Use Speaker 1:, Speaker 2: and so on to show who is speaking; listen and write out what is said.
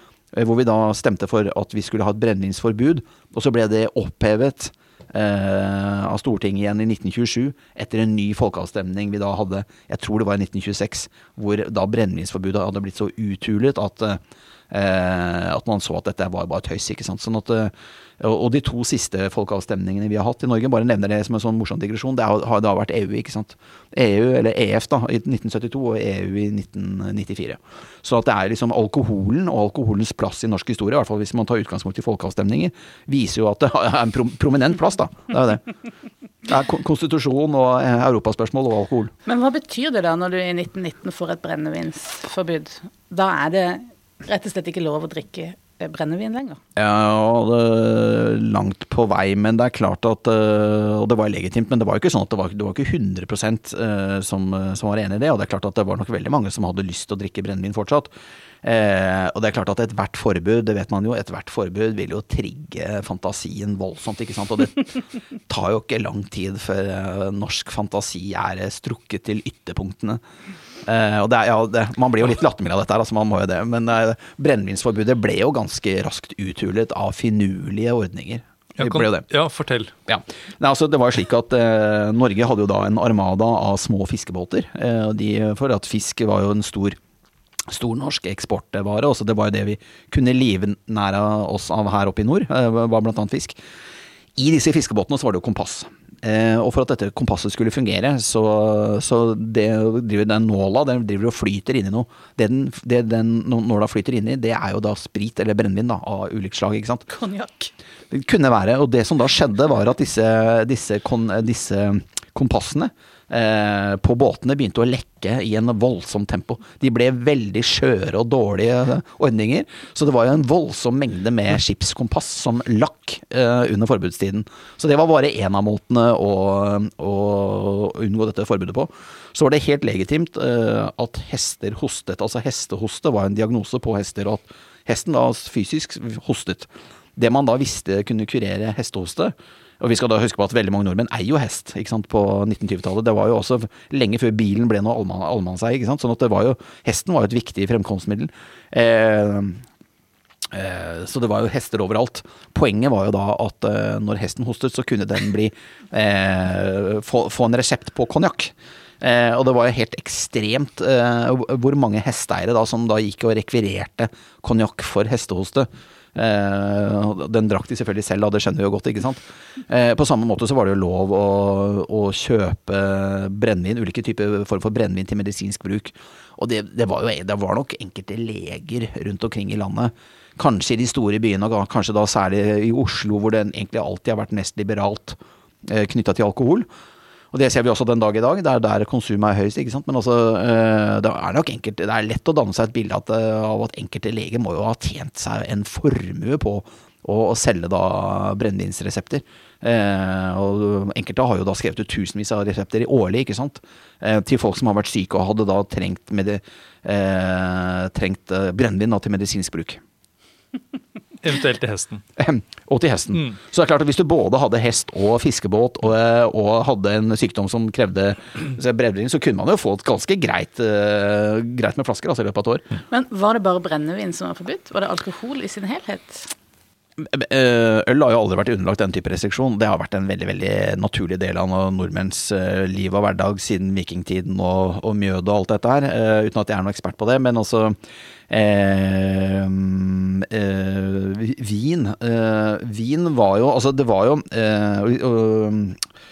Speaker 1: eh, hvor vi da stemte for at vi skulle ha et brennevinsforbud, og så ble det opphevet eh, av Stortinget igjen i 1927, etter en ny folkeavstemning vi da hadde, jeg tror det var i 1926, hvor da brennevinsforbudet hadde blitt så uthulet at, eh, at man så at dette var bare tøys. ikke sant, sånn at eh, og de to siste folkeavstemningene vi har hatt i Norge, bare nevner det som en sånn morsom digresjon, det har, da vært EU, ikke sant. EU, eller EF da, i 1972 og EU i 1994. Så at det er liksom alkoholen og alkoholens plass i norsk historie, i hvert fall hvis man tar utgangspunkt i folkeavstemninger, viser jo at det er en prominent plass, da. Det er jo det. Det er konstitusjon og eh, europaspørsmål og alkohol.
Speaker 2: Men hva betyr det da når du i 1919 får et brennevinsforbud? Da er det rett og slett ikke lov å drikke brennevin lenger?
Speaker 1: Ja, det, langt på vei, men det er klart at eh, Og det var legitimt, men det var jo ikke sånn at det var, det var ikke 100 eh, som, som, var enig i det. Og det er klart at det var nok veldig mange som hadde lyst til å drikke brennevin fortsatt. Eh, og det er klart at ethvert forbud, det vet man jo, ethvert forbud vil jo trigge fantasien voldsomt, ikke sant. Og det tar jo ikke lang tid før eh, norsk fantasi er strukket til ytterpunktene. Eh, og det er, ja, det, man blir jo litt lattermild av dette, her, altså man må jo det. Men eh, brennevinsforbudet ble jo ganske raskt uthulet av finurlige ordninger.
Speaker 3: Ja, kan, ja, fortell.
Speaker 1: Ja. Nei, altså, det var jo slik at eh, Norge hadde jo da en armada av små fiskebåter. Eh, de, for at fisk var jo en stor stor norsk eksportvare. Også det var jo det vi kunne live nær oss av her oppe i nord, eh, var blant annet fisk. I disse fiskebåtene så var det jo kompass. Eh, og for at dette kompasset skulle fungere, så, så det driver den nåla den driver og flyter inn i noe. Det den, det den nåla flyter inn i, det er jo da sprit eller brennevin av ulikt slag. ikke sant?
Speaker 2: Konjakk.
Speaker 1: Det kunne være. Og det som da skjedde, var at disse, disse, kon, disse kompassene eh, på båtene begynte å lekke i en voldsom tempo. De ble veldig skjøre og dårlige ordninger. Så det var jo en voldsom mengde med skipskompass som lakk eh, under forbudstiden. Så det var bare én av måtene å, å, unngå dette forbudet på. Så var det helt legitimt eh, at hester hostet. Altså hestehoste var en diagnose på hester, og at hesten da fysisk hostet. Det man da visste kunne kurere hestehoste, og vi skal da huske på at veldig mange nordmenn eier jo hest ikke sant, på 1920-tallet. Det var jo også lenge før bilen ble noe allmannseie. ikke sant, sånn at det var jo, Hesten var jo et viktig fremkomstmiddel. Eh, eh, så det var jo hester overalt. Poenget var jo da at eh, når hesten hostet, så kunne den bli eh, få, få, en resept på konjakk. Eh, og det var jo helt ekstremt eh, hvor mange hesteeiere da som da gikk og rekvirerte konjakk for hestehoste. Eh, den drakk de selvfølgelig selv, da, det skjønner vi jo godt, ikke sant. Eh, på samme måte så var det jo lov å, å kjøpe brennevin, ulike typer form for brennevin til medisinsk bruk. Og det, det, var jo, det var nok enkelte leger rundt omkring i landet kanskje i de store byene, og kanskje da særlig i Oslo, hvor det egentlig alltid har vært mest liberalt eh, knytta til alkohol. Og det ser vi også den dag i dag. Det er der konsumet er høyest. ikke sant? Men altså, eh, det er nok enkelt, det er lett å danne seg et bilde eh, av at enkelte leger må jo ha tjent seg en formue på å, selge da brennevinsresepter. Eh, og enkelte har jo da skrevet ut tusenvis av resepter i årlig, ikke sant. Eh, til folk som har vært syke og hadde da trengt, med eh, trengt eh, brennevin til medisinsk bruk.
Speaker 3: Eventuelt til hesten.
Speaker 1: Og til hesten. Mm. Så det er klart at hvis du både hadde hest og fiskebåt og, og hadde en sykdom som krevde brennevin, så kunne man jo få et ganske greit, uh, greit med flasker altså, i løpet av et år.
Speaker 2: Men var det bare brennevin som var forbudt? Var det alkohol i sin helhet?
Speaker 1: Eh, øl har jo aldri vært underlagt den type restriksjon. Det har vært en veldig veldig naturlig del av nordmenns eh, liv og hverdag siden vikingtiden og, og mjød og alt dette her, uh, uten at jeg er noen ekspert på det. Men altså eh, eh, Vin Vin var jo Altså, det var jo